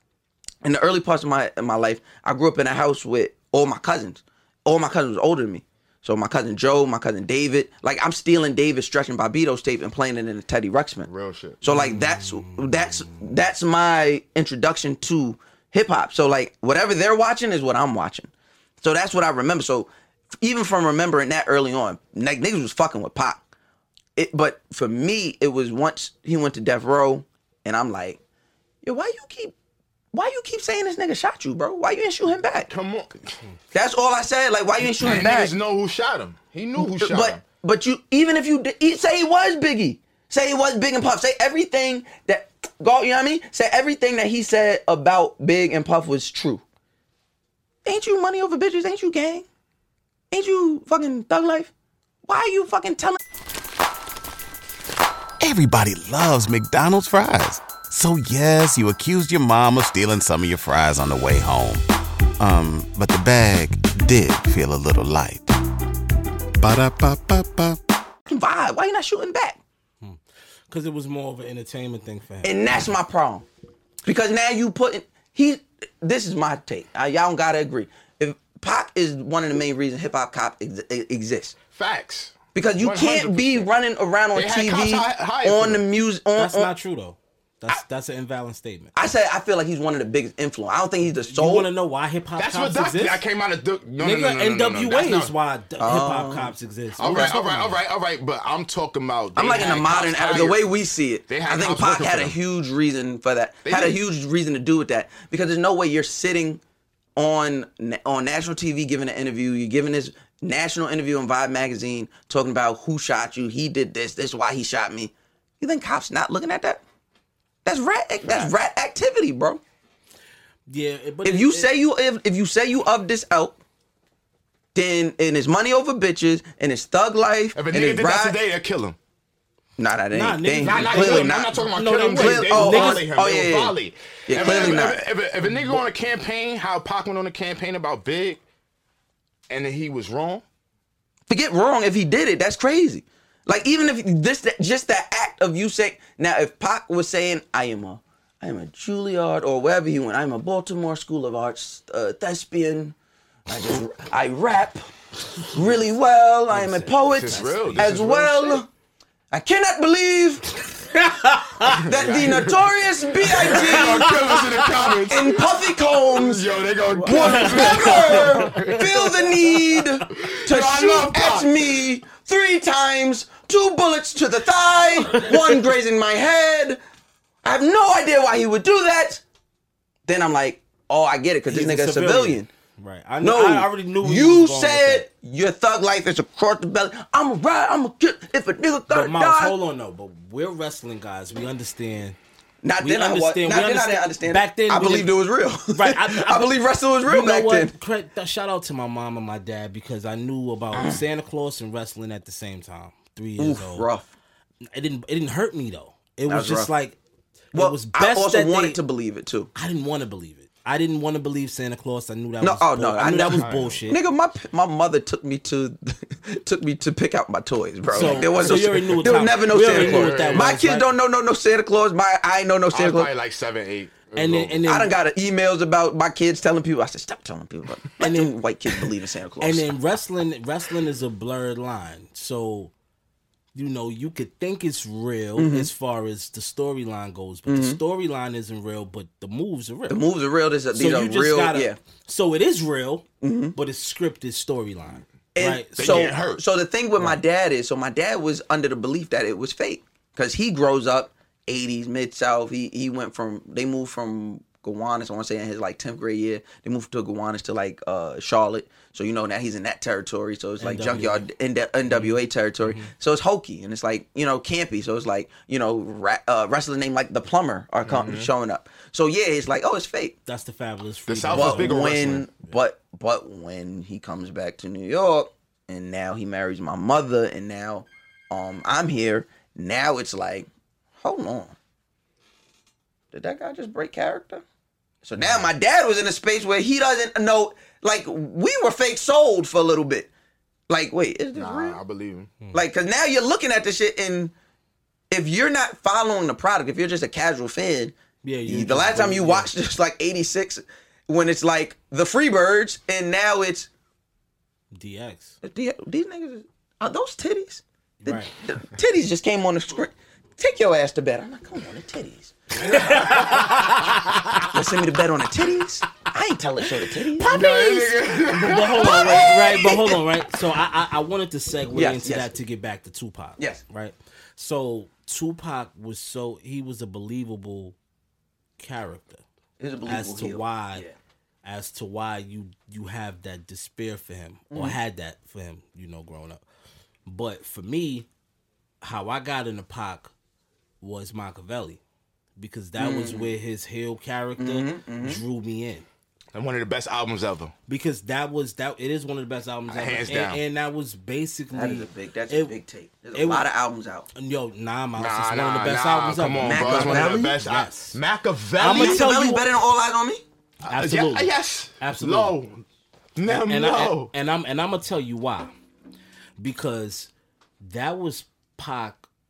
In the early parts of my in my life, I grew up in a house with all my cousins. All my cousins were older than me. So my cousin Joe, my cousin David, like I'm stealing David stretching Barbados tape and playing it in a Teddy Ruxpin. Real shit. So like that's that's that's my introduction to hip hop. So like whatever they're watching is what I'm watching. So that's what I remember. So even from remembering that early on, like niggas was fucking with Pac. It, but for me, it was once he went to death row, and I'm like, yo, why you keep, why you keep saying this nigga shot you, bro? Why you didn't shoot him back? Come on. That's all I said. Like, why you ain't shooting And back? Niggas know who shot him. He knew who shot But him. but you even if you did, e- say it was Biggie, say it was Big and Puff, say everything that go, you know what I mean? Say everything that he said about Big and Puff was true. Ain't you money over bitches? Ain't you gang? Ain't you fucking thug life? Why are you fucking telling? Everybody loves McDonald's fries. So yes, you accused your mom of stealing some of your fries on the way home. Um, but the bag did feel a little light. Ba-da-ba-ba-ba. Vibe. Why you not shooting back? Because it was more of an entertainment thing for him. And that's my problem. Because now you putting he this is my take. Uh, y'all don't gotta agree. If Pac is one of the main reasons hip hop cop ex- e, exists. Facts. Because you can not be running around on They had cops TV hi- hired on for the that. music on, That's on- not true though. That's that's an invalid statement. I said I feel like he's one of the biggest influence. I don't think he's the You sole. want to know why hip hop That's cops what doc- exist? I came out of. Duke. No, no, Nigga, no, no, no, no, NWA that's not- Um, is why d- hip hop cops exist. All What right, we all talking right, all about? right, all right. But I'm talking about. I'm they like in the had modern cops era, the hired. way we see it. They had I think cops Pac working had for a them. huge reason for that. They had a did. huge reason to do with that because there's no way you're sitting on na- on national TV giving an interview. You're giving this national interview on Vibe magazine talking about who shot you. He did this. This is why he shot me. You think cops not looking at that? That's rat. act- That's rat activity, bro. Yeah, but if it- you it- say you if, if you say you of this out, then and it's money over bitches and it's thug If life. a and nigga it's did that ride- today, they'll kill him. Nah, that ain't. Nah, they niggas- ain't Nah, nah, clearly they wouldn't. I'm not talking about No, killing they him. clear- They oh, would oh, volley him. oh, They would yeah, yeah. volley. Yeah, If- clearly if- not. If, if- if a nigga on a campaign, how Pac went on a campaign about Big, and then he was wrong. to get wrong if he did it. That's crazy. Like even if this that, just that act of you saying now if Pac was saying I am a I am a Juilliard or wherever he went I'm a Baltimore School of Arts uh, thespian. I just I rap really well. I am a poet This is real. This as is real well. I cannot believe that the notorious Y'all kill us in the comments. B.I.G. and Puffy Combs Yo, they gonna would never feel the need to shoot at me three times, two bullets to the thigh, one grazing my head. I have no idea why he would do that. Then I'm like, oh, I get it, because this He's a nigga's a civilian. civilian. Right. I, kn- no, I already knew. where You was going with that. said your thug life is across the belly. I'm a ride. I'm a kill. If a nigga gotta But Miles, die, hold on though. But we're wrestling guys. We understand. Not then I was- not then I didn't understand it. Back then, I we believed didn't- it was real. Right. I believed wrestling was real you know back what? then. Cre- th- Shout out to my mom and my dad because I knew about Santa Claus and wrestling at the same time. Three years Oof, old. rough. It didn't. It didn't hurt me though. It was, That was just rough. like. Well, it was I best also that wanted they- to believe it too. I didn't want to believe it. I didn't want to believe Santa Claus. I knew that. no, was oh bull- no, I knew that was never- bullshit. Nigga, my p- my mother took me to took me to pick out my toys, bro. So- like, there was so no, you already knew what there was time- never no we Santa already knew what Claus. that My was, kids right? don't know no no Santa Claus. My I ain't know no Santa was Claus. probably like seven, eight. And then, and then I done got emails about my kids telling people. I said, stop telling people about. And then white kids believe in Santa Claus. And then wrestling, wrestling is a blurred line. So, you know, you could think it's real Mhm. as far as the storyline goes, but the Mhm. storyline isn't real. But the moves are real. The moves are real. This- these are real, yeah. Mm-hmm. So it is real, but it's scripted storyline. And right. so, so the thing with my dad is, so my dad was under the belief that it was fake because he grows up '80s mid South. He he went from they moved from Gowanus. I want to say in his like 10th grade year, they moved to Gowanus to like uh Charlotte. So you know now he's in that territory. So it's like NWA. junkyard N- NWA territory. So it's hokey and it's like you know campy. So it's like you know ra- uh, wrestler name like the Plumber are come, Mhm. showing up. So yeah, it's like oh it's fake. that's the fabulous. The Freedom. South Show. was bigger when, but but when he comes back to New York, and now he marries my mother, and now um I'm here. Now it's like, hold on, did that guy just break character? So now my dad was in a space where he doesn't know. Like we were fake sold for a little bit. Like wait, is this real? Nah, I believe him. Hmm. Like, cause now you're looking at this shit, and if you're not following the product, if you're just a casual fan, yeah, you, the last time you watched this, like '86, when it's like the Freebirds, and now it's DX. these niggas is- are those titties. The, Right. the titties just came on the screen. Take your ass to bed. I'm like, come on, the titties. you send me to bed on the titties. I ain't telling show the titties. but, but hold on, right, right? But hold on, right? So I I, I wanted to segue Yes, into yes. that to get back to Tupac. Yes. Right. So Tupac was so he was a believable character. He was a as believable to heel. why as to why you you have that despair for him or Mhm. had that for him, you know, growing up. But for me, how I got into Pac was Machiavelli. Because that was Mm. Mhm. where his heel character Mm-hmm, Mhm, mhm. drew me in And one of the best albums ever. because that was that it is one of the best albums ever. Hands and, down. and that was basically That is a big. That's a it- big take. There's a it was- lot of albums out. Yo, nah, Miles, Nah, it's one of nah, the best nah, albums come ever. on, bro, it's one of the best al- Yes. Machiavelli. I'ma tell Machiavelli's you- better than All Eyes on Me. Absolutely. Yeah, yes. Absolutely. Low. No, and, and I, no. and I'm and I'm gonna tell you why, because that was Pac